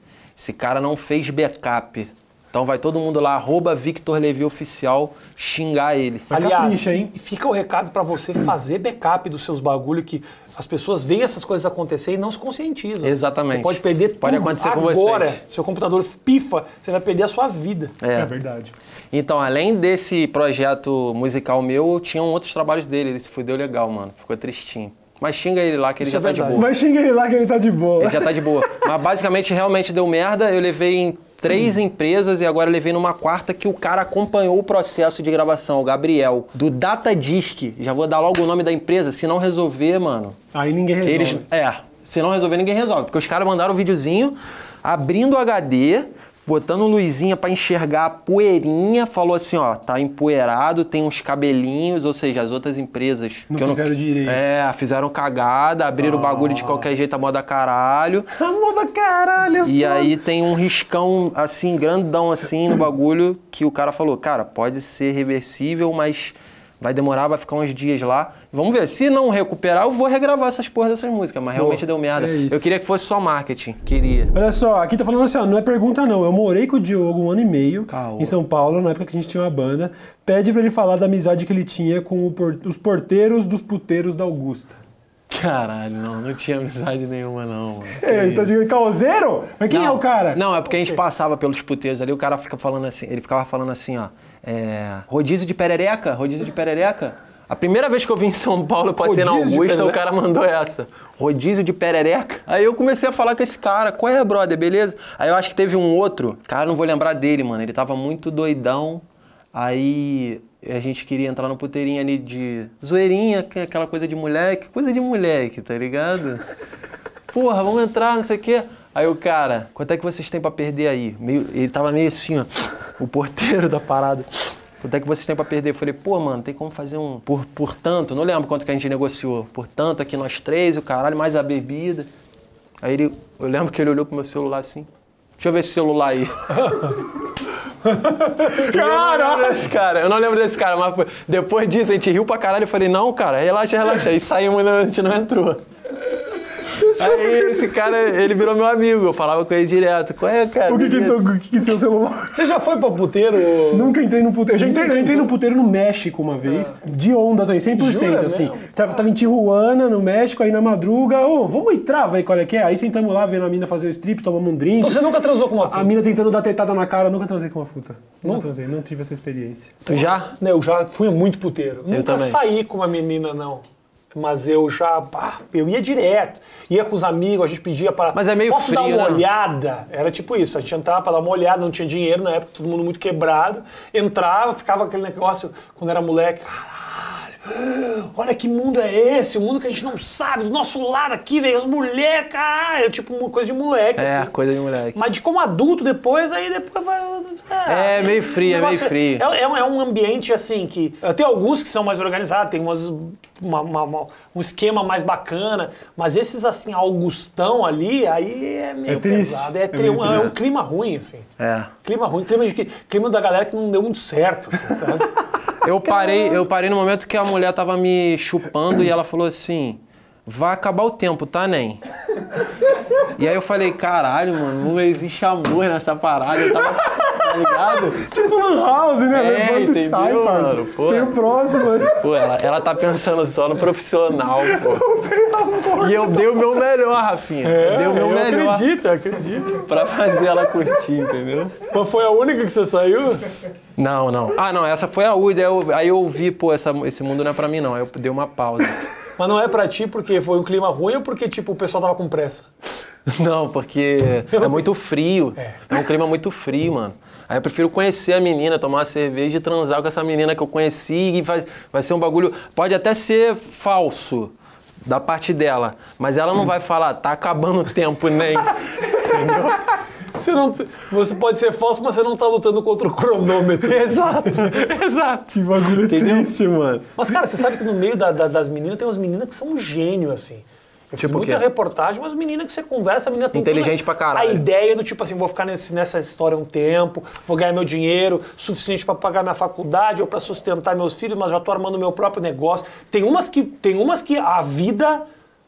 Esse cara não fez backup. Então vai todo mundo lá, arroba Victor Levi Oficial, xingar ele. Mas Aliás, capricha, hein? fica o recado pra você fazer backup dos seus bagulho que as pessoas veem essas coisas acontecer e não se conscientizam. Exatamente. Você pode perder tudo. Pode acontecer com vocês. Agora, seu computador pifa, você vai perder a sua vida. É verdade. Então, além desse projeto musical meu, tinham outros trabalhos dele. Ele se fudeu legal, mano. Ficou tristinho. Mas xinga ele lá que ele já Isso é tá de verdade. boa. Mas xinga ele lá que ele tá de boa. Ele já tá de boa. Mas basicamente realmente deu merda. Eu levei em três empresas e agora eu levei numa quarta que o cara acompanhou o processo de gravação, o Gabriel, do Datadisc. Já vou dar logo o nome da empresa, se não resolver, mano. Aí ninguém resolve. Eles. É, se não resolver, ninguém resolve. Porque os caras mandaram o videozinho abrindo o HD. Botando luzinha pra enxergar a poeirinha, falou assim: ó, tá empoeirado, tem uns cabelinhos, ou seja, as outras empresas. Não que eu fizeram direito. É, fizeram cagada, abriram o bagulho de qualquer jeito, a moda caralho. Amor da caralho, E foda. aí tem um riscão, assim, grandão, assim, no bagulho, que o cara falou, cara, pode ser reversível, mas vai demorar, vai ficar uns dias lá. Vamos ver, se não recuperar, eu vou regravar essas porras dessas músicas, mas realmente deu merda. é isso. eu queria que fosse só marketing, queria. Olha só, aqui tá falando assim, ó, não é pergunta não. Eu morei com o Diogo um ano e meio Caô. em São Paulo, na época que a gente tinha uma banda. Pede pra ele falar da amizade que ele tinha com o por- os porteiros dos puteiros da Augusta. Caralho, não, não tinha amizade nenhuma não, mano. Ele tá dizendo, causeiro? Mas quem não, é o cara? Não, é porque a gente passava pelos puteiros ali, o cara fica falando assim, ele ficava falando assim, ó. É, rodízio de perereca, rodízio de perereca. A primeira vez que eu vim em São Paulo, eu passei na Rodízio de Augusta, o perereca? cara mandou essa. Rodízio de perereca. Aí eu comecei a falar com esse cara, qual é, brother, beleza? Aí eu acho que teve um outro, cara, eu não vou lembrar dele, mano. Ele tava muito doidão. Aí a gente queria entrar no puteirinho ali de zoeirinha, que é aquela coisa de moleque, coisa de moleque, tá ligado? Porra, vamos entrar, não sei o quê. Aí o cara, quanto é que vocês têm pra perder aí? Meio- ele tava meio assim, ó, o porteiro da parada. Quanto é que vocês têm pra perder? Eu falei, pô, mano, tem como fazer um. Por, por tanto, não lembro quanto que a gente negociou. Por tanto, aqui nós três, o caralho, mais a bebida. Aí ele, eu lembro que ele olhou pro meu celular assim. Deixa eu ver esse celular aí. Caralho! Desse cara. Eu não lembro desse cara, mas foi- depois disso a gente riu pra caralho. Eu falei, não, cara, relaxa, relaxa. Aí saímos, né, a gente não entrou. Aí esse cara, ele virou meu amigo, eu falava com ele direto. Qual é, cara? O que que, tu- o que que seu celular? Você já foi pra puteiro? Nunca entrei no puteiro. Eu já entrei, eu entrei no puteiro no México uma vez, de onda também, 100%, Jura assim. mesmo? Tava, tava em Tijuana, no México, aí na madruga, ô, vamos entrar, vai, qual é que é? Aí sentamos lá, vendo a mina fazer o strip, tomamos um drink. Então você nunca transou com uma A puta? mina tentando dar tetada na cara, eu nunca transei com uma puta. Nunca transei, não tive essa experiência. Tu já? Né, Eu já fui muito puteiro. nunca também. saí com uma menina, não. Mas eu já. pá, eu ia direto. Ia com os amigos, a gente pedia pra. Mas é meio Posso dar frio, uma né? olhada? Era tipo isso. A gente entrava pra dar uma olhada, não tinha dinheiro na época, todo mundo muito quebrado. Entrava, ficava aquele negócio quando era moleque. Caralho, olha que mundo é esse? O mundo que a gente não sabe. Do nosso lado aqui, velho, as mulheres, caralho. Era tipo uma coisa de moleque. É, assim. coisa de moleque. Mas de como adulto depois, aí depois vai. É, meio frio, é o negócio meio frio. É, é um, é um ambiente assim que. eh, Tem alguns que são mais organizados, tem umas, uma- uma- uma- um esquema mais bacana, mas esses assim, Augustão ali, aí é meio É triste, pesado. É, é tri- meio um, é um triste. clima ruim, assim. É. Clima ruim, clima, de, que- clima da galera que não deu muito certo, assim, sabe? Eu parei, eu parei no momento que a mulher tava me chupando e ela falou assim: vai acabar o tempo, tá, Nen? E aí eu falei, caralho, mano, não existe amor nessa parada. Eu tava. Tá ligado? Tipo Lan House, né? É, Levanta e entendeu, sai, parça. mano? Pô. Tem o próximo. né? Pô, ela, ela tá pensando só no profissional, pô. E eu dei o meu melhor, Rafinha. eu dei o É, meu eu melhor acredito, eu acredito. pra fazer ela curtir, entendeu? Mas foi a única que você saiu? Não, não. Ah, não, essa foi a UD. Aí eu, aí eu ouvi, pô, essa- esse mundo não é pra mim, não. Aí eu dei uma pausa. Mas não é pra ti porque foi um clima ruim ou porque, tipo, o pessoal tava com pressa? Não, porque é muito frio. É. um clima muito frio, mano. Aí eu prefiro conhecer a menina, tomar uma cerveja e transar com essa menina que eu conheci e vai, vai ser um bagulho. Pode até ser falso da parte dela, mas ela não vai falar, tá acabando o tempo, nem. Você, não, t- você pode ser falso, mas você não tá lutando contra o cronômetro. exato, exato. Que bagulho triste, mano. Mas, cara, você sabe que no meio da- da- das meninas tem umas meninas que são um gênio, assim. Eu Tipo fiz muita o quê? reportagem, mas menina que você conversa, a menina tem Inteligente pra caralho. A ideia do tipo assim, vou ficar nesse- nessa história um tempo, vou ganhar meu dinheiro suficiente pra pagar minha faculdade ou pra sustentar meus filhos, mas já tô armando meu próprio negócio. Tem umas que, tem umas que a vida